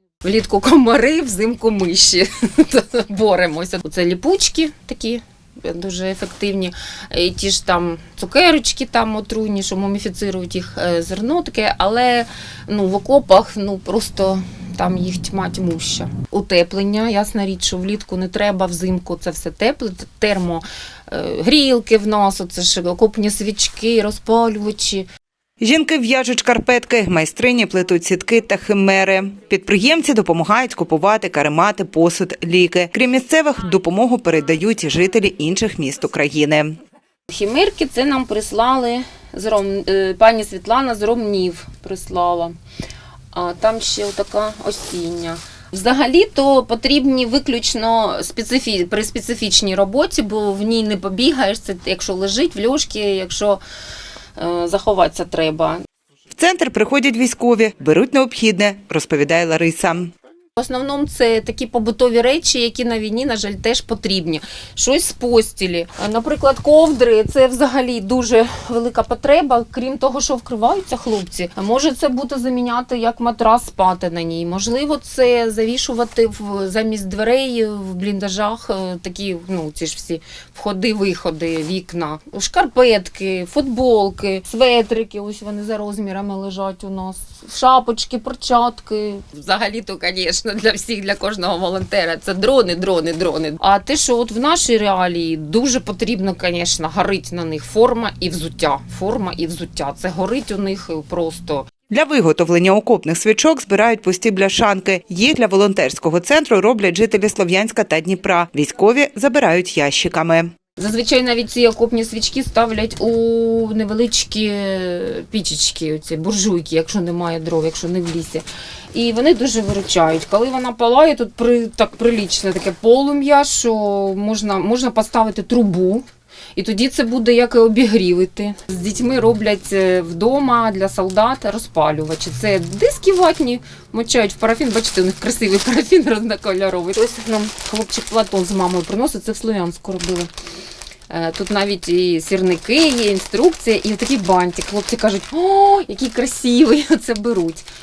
Влітку комари, взимку миші. Боремося. Це ліпучки такі. Дуже ефективні. І ті ж там цукерочки там отруйні, що муміфіцирують їх е, зерно таке, але ну, в окопах ну, просто там їх тьма тьмуща. Утеплення, ясна річ, що влітку не треба, взимку це все тепле, термо е, грілки в нас, це ж окопні свічки, розпалювачі. Жінки в'яжуть шкарпетки, майстрині плетуть сітки та химери. Підприємці допомагають купувати каремати, посуд, ліки. Крім місцевих, допомогу передають і жителі інших міст України. Хімерки це нам прислали е, пані Світлана з Ромнів прислала. А там ще така осіння. Взагалі то потрібні виключно специфі... при специфічній роботі, бо в ній не побігаєш. Це якщо лежить в льошки, якщо е, заховатися треба. В центр приходять військові, беруть необхідне, розповідає Лариса. В основному це такі побутові речі, які на війні, на жаль, теж потрібні. Щось з постілі. Наприклад, ковдри це взагалі дуже велика потреба. Крім того, що вкриваються хлопці. Може це бути заміняти як матрас спати на ній. Можливо, це завішувати в замість дверей в бліндажах е, такі, ну ці ж всі входи, виходи, вікна, шкарпетки, футболки, светрики. Ось вони за розмірами лежать у нас. Шапочки, перчатки. Взагалі, то, звісно, для всіх, для кожного волонтера це дрони, дрони, дрони. А те, що от в нашій реалії дуже потрібно, звісно, горить на них форма і взуття. Форма і взуття. Це горить у них просто. Для виготовлення окопних свічок збирають пусті бляшанки. Їх для волонтерського центру роблять жителі Слов'янська та Дніпра. Військові забирають ящиками. Зазвичай навіть ці окопні свічки ставлять у невеличкі пічечки, оці буржуйки, якщо немає дров, якщо не в лісі. І вони дуже виручають. Коли вона палає, тут при, так прилічне таке полум'я, що можна, можна поставити трубу. І тоді це буде як і обігрівити. З дітьми роблять е, вдома для солдат розпалювачі. Це диски ватні, мочають в парафін. Бачите, у них красивий парафін різнокольоровий. Ось нам хлопчик Платон з мамою приносить, це в Слов'янську робили. Е, Тут навіть і сірники, є інструкція, і такий бантик. Хлопці кажуть, о, який красивий, це беруть.